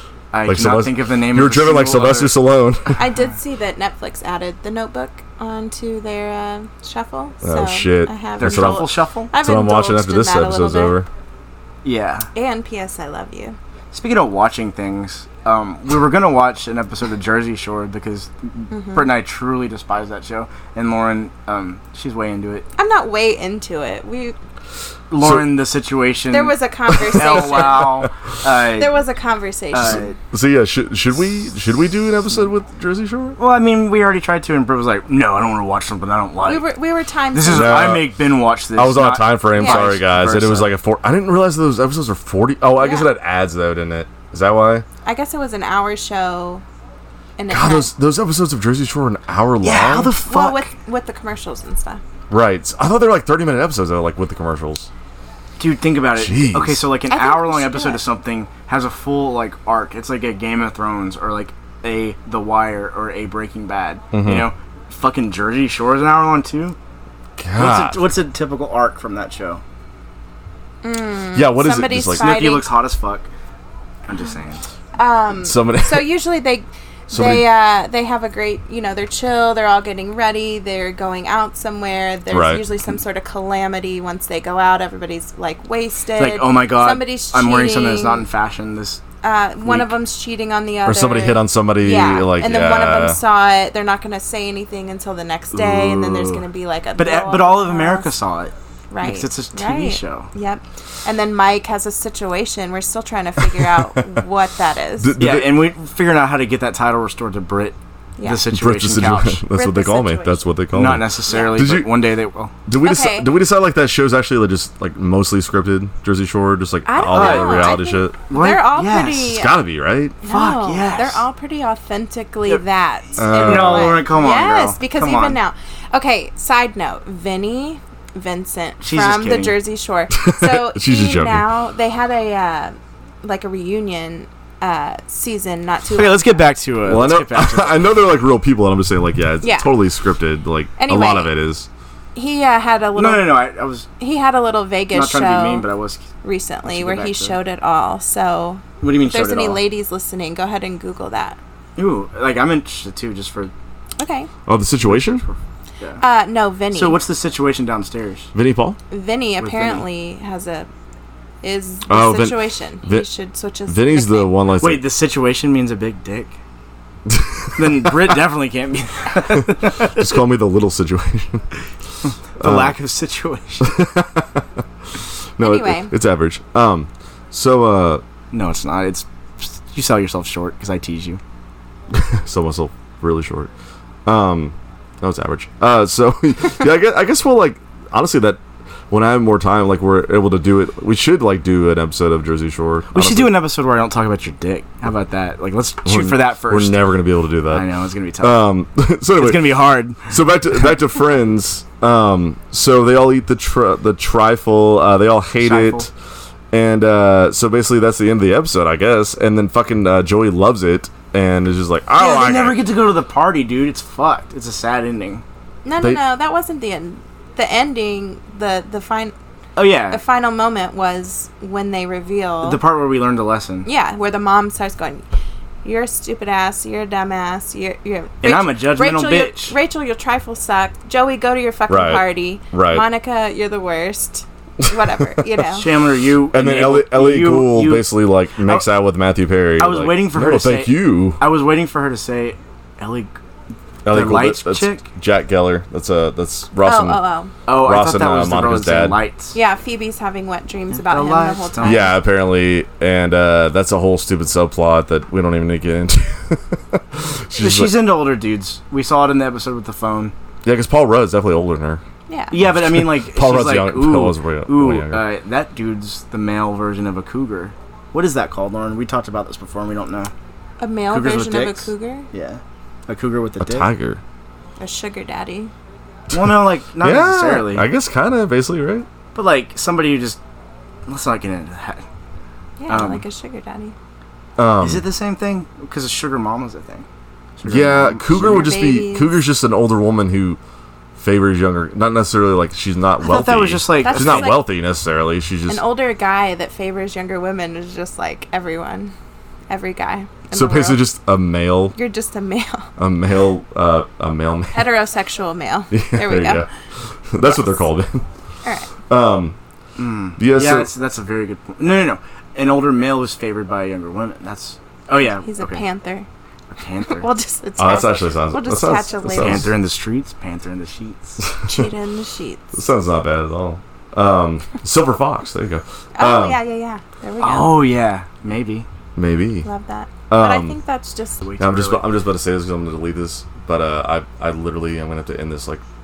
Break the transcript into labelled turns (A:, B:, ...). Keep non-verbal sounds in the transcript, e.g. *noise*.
A: I
B: Like
A: do not
B: Sylvester-
A: think of the name.
B: You were
A: of a
B: driven like
A: single
B: Sylvester
A: other-
B: Stallone.
C: I did see that Netflix added The Notebook onto their uh, shuffle.
B: Oh,
C: so
B: shit.
C: I have
A: Their
B: That's what I'm-
A: truffle shuffle.
C: I've
B: That's what I'm watching
C: indulged
B: after
C: in
B: this
C: that a little
B: episode's
C: bit.
B: over.
A: Yeah.
C: And P.S. I love you.
A: Speaking of watching things, um, we were gonna watch an episode of Jersey Shore because
C: Mm-hmm.
A: Britt and I truly despise that show, and Lauren, um, she's way into it.
C: I'm not way into it. We
A: Lauren, the situation. *laughs*
C: there was a
A: oh
C: conversation. *laughs*
A: wow. Uh,
C: there was a conversation.
A: uh,
B: So yeah, should should we should we do an episode with Jersey Shore?
A: well, I mean, we already tried to, and Britt was like, "No, I don't want to watch something I don't like."
C: we were we were time.
A: this is
B: No.
A: I make Ben watch this.
B: I was on a
A: not-
B: time frame.
C: Yeah.
B: Sorry guys, and it was
A: Versa.
B: like a four. I didn't realize those episodes are forty. Oh, I guess it
C: Yeah.
B: had ads though, didn't it? Is that why?
C: I guess it was an hour show. And it
B: God,
C: had-
B: those those episodes of Jersey Shore are an hour long.
A: Yeah, how the fuck?
C: well with with the commercials and stuff.
B: right. So I thought they were like thirty minute episodes though, like with the commercials.
A: Dude, think about it.
B: Jeez.
A: Okay, so like an
C: I think
A: hour long
C: we should.
A: episode of something has a full like arc. It's like a Game of Thrones or like a The Wire or a Breaking Bad. You know, fucking Jersey Shore is an hour long too.
B: God.
C: Ah.
A: What's, a, what's a typical arc from that show?
B: yeah. What is it?
C: Somebody's
B: Just like
C: fi-
A: Snooki
C: Fighting.
A: looks hot as fuck. I'm just saying.
C: Um,
B: somebody.
C: so usually they
B: Somebody-
C: they uh, they have a great you know they're chill they're all getting ready they're going out somewhere there's
B: Right.
C: usually some sort of calamity once they go out everybody's like wasted
A: Like, oh my god,
C: somebody's
A: I'm wearing something that's
C: cheating.
A: not in fashion. This
C: uh, one
A: weak.
C: of them's cheating on the
B: *laughs*
C: other
B: or somebody hit on somebody.
C: yeah
B: Like
C: and then one of
B: yeah.
C: them saw it they're not going to say anything until the next day and then there's
A: Ooh.
C: going to be like a
A: but uh,
C: blow
A: but
C: up
A: all of
C: in the
A: America
C: house.
A: saw it.
C: right
A: because it's a TV
C: right.
A: show.
C: yep and then Mike has a situation we're still trying to figure out what that is
B: Did- did
A: Yeah,
B: they-
A: and we're figuring out how to get that title restored to Brit.
C: yeah.
A: The
B: Brit the
A: situation
B: situa- *laughs*
A: couch.
B: That's what
C: Brit
B: they
C: the
B: call me.
C: situation.
B: That's what they call
A: Not
B: me.
A: necessarily,
B: Did
A: but
B: you-
A: one day they will.
B: Do we decide?
C: Okay.
B: Do we decide like that show's actually like, just like mostly scripted? Jersey Shore, just like
C: I don't
B: all
C: know.
B: the
C: I
B: reality shit.
C: think-
A: What?
C: They're all
A: Yes.
C: pretty.
B: It's gotta be right.
A: Fuck,
C: no,
A: yes.
C: They're all pretty authentically
A: Yeah.
C: that.
B: Uh,
C: in
B: No,
C: real
A: Lauren,
C: life.
A: come on,
C: Yes,
A: girl.
C: because
A: Come
C: even
A: on.
C: now. Okay, side note. Vinny Vincent
A: She's just
C: from the
A: kidding. *laughs*
C: Jersey Shore. So
B: She's just
C: he
B: joking.
C: now they had a uh, like a reunion uh, season not too
A: Okay,
C: long
A: let's get back to uh,
B: Well, I
A: let's
B: know,
A: get back to
B: *laughs* I know they're like real people, and I'm just saying, like, yeah, it's
C: Yeah.
B: totally scripted. Like, a
C: Anyway.
B: lot of it is.
C: he uh, had a
A: No,
C: little
A: no, no. I, I was
C: he had a little
A: not
C: Vegas
A: trying to be mean, but I
C: show
A: was.
C: recently
A: should
C: where
A: go
C: he
A: back to-
C: showed it all. So
A: What do you mean?
C: if there's
A: showed it
C: any
A: all?
C: ladies listening, go ahead and Google that.
A: Ooh, like I'm interested too, just for.
C: Okay.
B: Oh, the situation?
A: Yeah.
C: Uh, no, Vinny.
A: so what's the situation downstairs?
B: Vinnie Paul?
C: Vinny
A: Vinny?
C: apparently has a is the
B: Oh, Vin-
C: situation.
B: Vin-
C: he should switch his.
B: Vinny's the
C: nickname.
B: one that's
A: Wait,
B: like,
A: the situation means a big *laughs* dick. then Brit definitely can't *laughs* be
B: just call me the little situation. *laughs*
A: the lack of situation.
B: no, it-
C: Anyway.
B: it, it's average. Um, so, uh,
A: *laughs* No, it's not. It's you sell yourself short because I tease you.
B: sell myself really short. Um, that was average. Uh, so *laughs* yeah, I guess, I guess we'll like honestly that when I have more time, like we're able to do it. We should like do an episode of Jersey Shore.
A: We should do an episode where I don't talk about your dick. How about that? Like, let's shoot for that
B: We're
A: first.
B: never gonna be able to do that.
A: I know it's gonna be tough.
B: Um, *laughs* so anyway,
A: it's gonna be hard.
B: so back to back to Friends. Um, so they all eat the tr- the trifle. Uh, they all hate it. And uh, so basically, that's the end of the episode, I guess. And then fucking uh, Joey loves it and is just like, oh, I
A: Yeah,
B: don't
A: they
B: like
A: never
B: it.
A: get to go to the party, dude. It's fucked. It's a sad ending.
C: No, no,
B: They-
C: no. That wasn't the end. The ending, the the final
A: Oh yeah,
C: the final moment was when they reveal
A: the part where we learned a lesson.
C: Yeah, where the mom starts going, "You're a stupid ass. You're a dumb ass. You're you're."
A: And I'm a judgmental
C: Rachel, your-
A: bitch."
C: Rachel, your trifle suck. Joey, go to your fucking
B: Right.
C: party.
B: Right.
C: Monica, you're the worst. Whatever, you know.
A: Chandler, you
B: And then
A: enable-
B: Ellie, Ellie
A: you-
B: Gould
A: you-
B: basically like makes out with Matthew Perry.
A: I was
B: like,
A: waiting for her
B: "No,
A: to
B: thank
A: say-
B: you.
A: I was waiting for her to say, Ellie.
B: Ellie Gould,
A: lights
B: that's
A: chick?
B: Jack Geller. That's uh, that's
C: Oh,
B: Ross and-
C: oh, oh.
A: Oh,
B: Ross
A: I thought
B: and,
A: that
B: uh,
A: was the
B: Monica's
A: Rose and
B: dad.
A: Lights.
C: Yeah, Phoebe's having wet dreams about
A: The
C: him the
A: lights
C: whole
A: don't-
C: time.
B: Yeah, apparently, and uh, that's a whole stupid subplot that we don't even need to get into. *laughs*
A: She's,
B: she's like,
A: into older dudes. We saw it in the episode with the phone.
B: yeah, because Paul Rudd's definitely older than her.
C: yeah.
A: Yeah, but I mean,
B: *laughs*
A: like,
B: Paul
A: she's
B: Rudd's
A: like,
B: young-
A: ooh,
B: Paul was way- way
A: ooh
B: younger.
A: uh, that dude's the male version of a cougar. What is that called, Lauren? We talked about this before, and we don't know.
C: A male
A: Cougars with
C: version of a
A: dicks?
C: cougar,
A: Yeah, a cougar with a,
B: A
A: dick.
B: tiger.
C: a sugar daddy.
A: Well, no, like not
B: yeah,
A: necessarily,
B: I guess kind of basically right.
A: but like somebody who just. Let's not get into that. Is
C: Yeah,
A: Um,
C: like a sugar daddy.
B: Um,
A: it the same thing? Because a sugar mom is a thing. Sugar
B: yeah,
A: mom-
B: cougar
A: sugar-
B: would just be
C: babies.
B: cougar's just an older woman who favors younger. Not necessarily like she's not
A: I
B: wealthy.
A: thought that was just like
C: That's
B: she's
C: just
B: not
C: like-
B: wealthy necessarily. She's just
C: An older guy that favors younger women is just like everyone, every guy. in
B: so
C: the world.
B: basically just a male,
C: you're just a male, *laughs*
B: a male, uh, a male *laughs* man.
C: heterosexual male. there we
B: you
C: go.
B: go. That's what they're called. *laughs*
C: All right.
B: um, yeah,
A: Mm. yeah,
B: so-
A: that's, that's a very good point. No, no, no. An older male is favored by a younger woman. That's oh yeah.
C: He's a
A: okay.
C: panther.
A: A panther.
C: We'll just attach,
B: Oh, that's actually sounds.
C: we'll
B: that
C: just
B: sounds-
C: attach a
B: that
C: label.
B: sounds-
A: panther in the streets. Panther in the sheets.
C: cheetah in the sheets.
B: That sounds not bad at all. Um, Silver Fox. There you go.
C: Oh
B: Um,
C: yeah, yeah, *laughs* yeah. There we go.
A: oh yeah, maybe.
B: Maybe.
C: Love that. but I
B: um,
C: think that's just
A: Way too
B: I'm just.
A: early.
B: I'm just about to say this because I'm going to delete this. But uh, I. I literally. I'm going to have to end this like